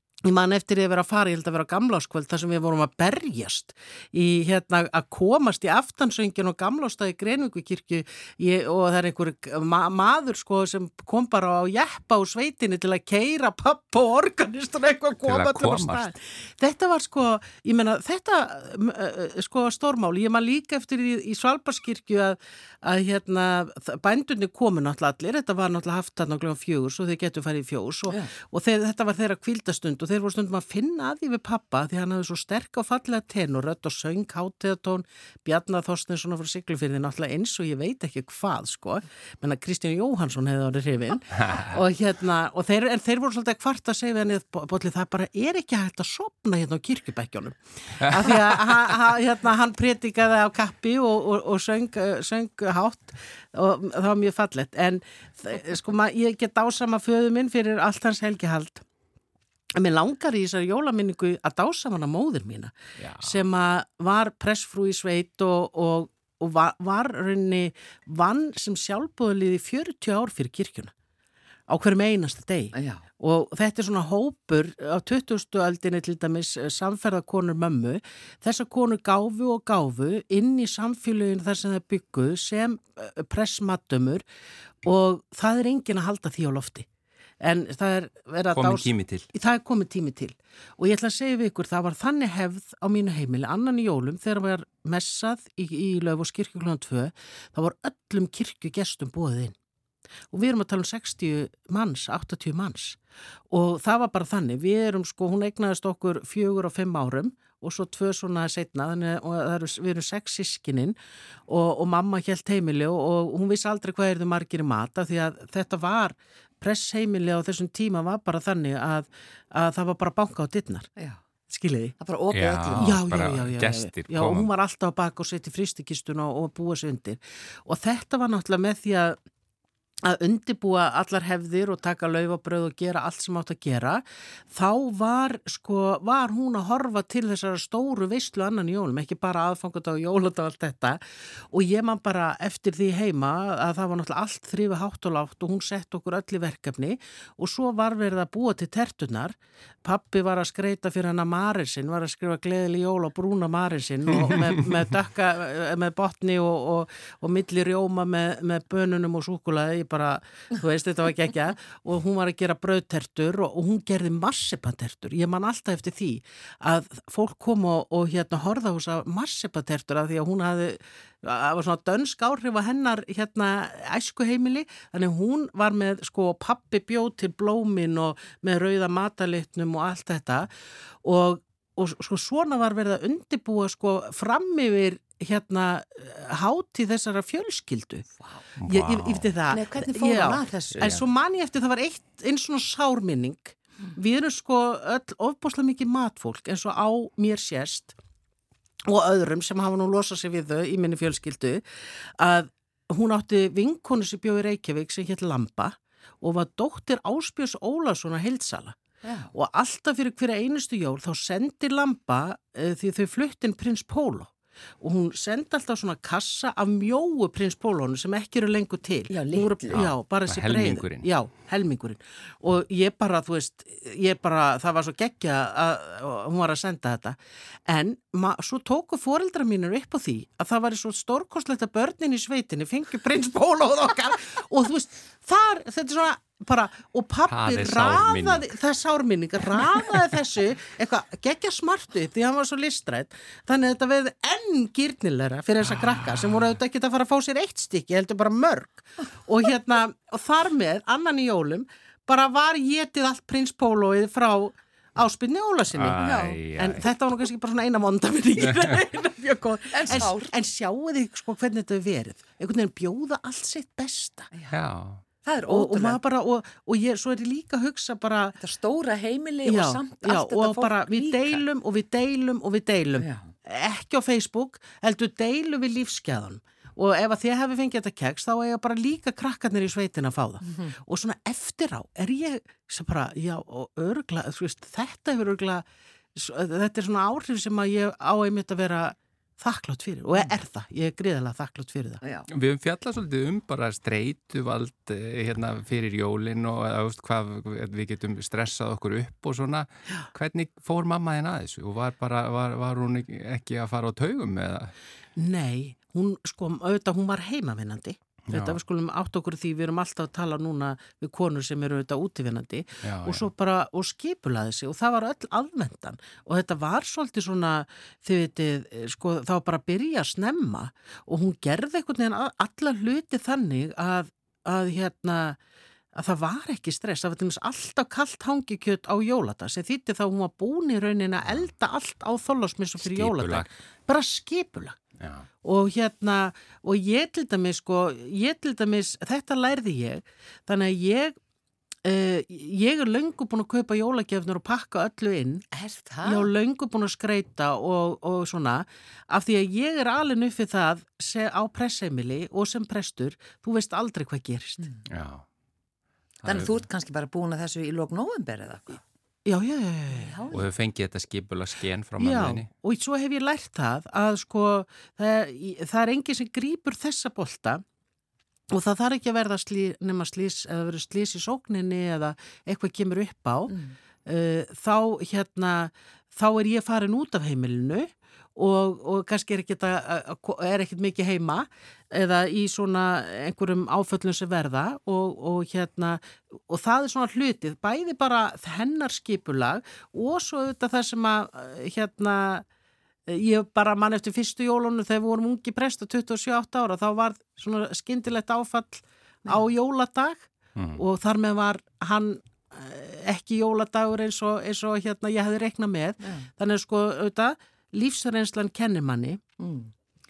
Ég man eftir því að vera að fara, ég held að vera á gamláskvöld þar sem við vorum að berjast í hérna að komast í aftansöngin og gamlástaði Greinvíkukirkju og það er einhver ma maður sko sem kom bara á jæppa á sveitinni til að keira pappa og organistur eitthvað að koma til að stað. Þetta var sko, ég menna þetta sko stórmáli, ég man líka eftir í, í Svalbarskirkju að, að hérna bændunni komu náttúrulega allir, þetta var náttúrulega haft þarna glöðum fjögur svo þeir getur farið í fjós og, yeah. og þeir, þetta var þeirra kvildastund og þeir voru stundum að finna að því við pappa því hann hafði svo sterk og fallega tenurött og söng háteðatón Bjarnar Þorstinsson frá Siglufyrði náttúrulega eins og ég veit ekki hvað sko. Menna Kristján Jóhansson hefði árið hrifin og hérna og þeir, þeir voru svolítið hvart að segja henni bóli, það bara er ekki hægt að sopna hérna á kirkjubækjónum af því að hérna, hann pretikaði á kappi og, og, og söng, söng hátt og það var mjög fallet en sko ég get ásama föðu minn fyrir allt hans helgihald Mér langar í þessari jólaminningu að dása hana móður mína Já. sem að var pressfrú í sveit og, og, og var, var raunni vann sem sjálfbúðlið í 40 ár fyrir kirkjuna á hverjum einasta deg og þetta er svona hópur á 20. aldinni til dæmis eh, samferðakonur mömmu þessar konur gáfu og gáfu inn í samfélaginu þar sem það bygguð sem eh, pressmatumur og það er engin að halda því á lofti en það er verið að til. Það er komið tími til. Og ég ætla að segja við ykkur það var þannig hefð á mínu heimili annan í jólum þegar það var messað í, í Laufos kirkju kl. 2 þá var öllum kirkju gestum búið inn. Og við erum að tala um 60 manns 80 manns. Og það var bara þannig. Við erum sko, hún eignaðist okkur fjögur og fimm árum og svo tvö svona setna þannig að við erum sex sískininn og, og mamma helt heimili og, og hún vissi aldrei hvað er þau margir í mata því að þetta var pressheimili á þessum tíma var bara þannig að, að það var bara banka á dittnar skiljiði? Það var opið öllum. Já, já, já, já, já, já. og hún var alltaf á bak og seti fristikistuna og, og búa sig undir. Og þetta var náttúrulega með því að að undibúa allar hefðir og taka laufabröð og gera allt sem átt að gera þá var, sko, var hún að horfa til þessara stóru veistlu annan jólum, ekki bara aðfangat á jólat og allt þetta. Og ég man bara eftir því heima að það var náttúrulega allt þrýfi hátt og látt og hún sett okkur öll í verkefni og svo var verið að búa til tertunar pappi var að skreita fyrir hana Marinsinn, var að skrifa gleðili jól og brúna Marinsinn og með, með, dökka, með botni og, og, og milli rjóma með, með bönunum og súkulaði bara, þú veist, þetta var ekki ekki og hún var að gera bröðtertur og, og hún gerði massipatertur ég man alltaf eftir því að fólk kom og, og hérna horða hús að massipatertur af því að hún hafði það var svona dönsk áhrif að hennar hérna æskuheimili. Þannig hún var með sko pappi bjóð til blómin og með rauða matalitnum og allt þetta. Og, og sko svona var verið að undibúa sko fram yfir hérna háti þessara fjölskyldu Wow. ég, ég, ég veit það Nei, hvernig fór Já. hann að þessu? En svo man ég eftir það var eitt eins svona sárminning. Við erum sko öll ofbúslega mikið matfólk eins og á mér sérst og öðrum sem hafa nú losað sér við þau í minni fjölskyldu að hún átti vinkonu sem bjóði Reykjavík sem hétt Lamba og var dóttir Áspjörs Ólason að heilsala Já. og alltaf fyrir hverja einustu jól þá sendi Lamba uh, því þau fluttin prins Pólo og hún sendi alltaf svona kassa af mjóu prins Pólónu sem ekki eru lengur til. Já, litlu. Já, bara þessi breið. Helmingurinn. Já, helmingurinn. Og ég bara, þú veist, ég bara, það var svo geggja að að hún var að senda þetta. En ma, svo tóku foreldra mínur upp á því að það var svo stórkostlegt að börnin í sveitinni fengi prins Pólóð okkar og þú veist, þar, þetta er svona bara, og pappi er það er sárminning, raðaði þessu eitthvað geggja smartu upp því hann var svo listrætt þannig að þetta veði enn gýrnilegra fyrir þessa krakka sem voru auðvitað ekki að fara að fá sér eitt stykki, heldur bara mörg. Og hérna, og þar með annan í jólum, bara var getið allt prins Pólóið frá áspilni Ólasinni Já. Æ, en æ. þetta var nú kannski bara svona eina vonda en, En sjáu þið sko hvernig þetta hefur verið? Einhvern veginn bjóða allt sitt besta. Já, Það er og, og ótrúlega. bara, og, og ég, svo er ég líka að hugsa bara Þetta stóra heimili já, og samt já, allt þetta og fólk bara við líka. deilum og við deilum og við deilum Já. ekki á Facebook, heldur deilum við lífskeðan og ef að þið hefði fengið þetta keks þá eiga bara líka krakkarnir í sveitin að fá það Mhm. og svona eftir á er ég sem bara, já og örgla veist, þetta hefur örgla þetta er svona áhrif sem að ég á einmitt að vera þakklátt fyrir og er það, ég er gríðalega þakklátt fyrir það Já. Við höfum fjallað svolítið um bara streytuvald eh, hérna, fyrir jólin og eða, þú veist, hvað við getum stressað okkur upp og svona. Hvernig fór mamma þinn að þessu og var, bara, var, var hún ekki- ekki að fara á taugum eða? Nei, hún sko, auðvitað hún var heimavinnandi Þetta við skulum átt okkur því við erum alltaf að tala núna við konur sem eru auðvitað útivinnandi Já, og svo bara, og skipulaði sig og það var öll aðvendan og þetta var svolítið svona, þið veitir, sko, það var bara byrja að snemma og hún gerði einhvern veginn alla hluti þannig að, að hérna, að það var ekki stress, það var til dæmis alltaf kallt hangikjöt á jólata sem þýtti þá hún var búin í raunin að elda allt á þólasmissu fyrir. Skipulag. Bara skipulag Já. og hérna og ég til dæmis sko, ég til dæmis þetta lærði ég þannig að ég uh, ég er löngu búin að kaupa jólagefnur og pakka öllu inn Er ég það? er löngu búin að skreita og, og svona af því að ég er alveg nuffið það se, á pressheimili og sem prestur þú veist aldrei hvað gerist Já. Þannig að þú ert kannski bara búin að þessu í lók november eða eitthvað. Já, já, já, já, já. Og hefur fengið þetta skipulag sken frá Já, mammaðinni. og svo hef ég lært það að sko, það, það er enginn sem grýpur þessa bolta og það þarf ekki að verða slí, nema slís eða verður slís í sókninni eða eitthvað kemur upp á Mm. uh, þá hérna þá er ég farin út af heimilinu og, og kannski er ekkit, að, er ekkit mikið heima eða í svona einhverjum áföllum sem verða og, og hérna og það er svona hlutið, bæði bara hennar skipulag og svo auðvitað það sem að hérna ég bara mann eftir fyrstu jólunum þegar við vorum ungi presta 27 ára þá var svona skyndilegt áfall á jóladag Mm. og þar með var hann eh, ekki jóladagur eins og, eins og hérna ég hefði reiknað með Já. þannig að sko auðvitað lífsreynslan kennir manni Mm.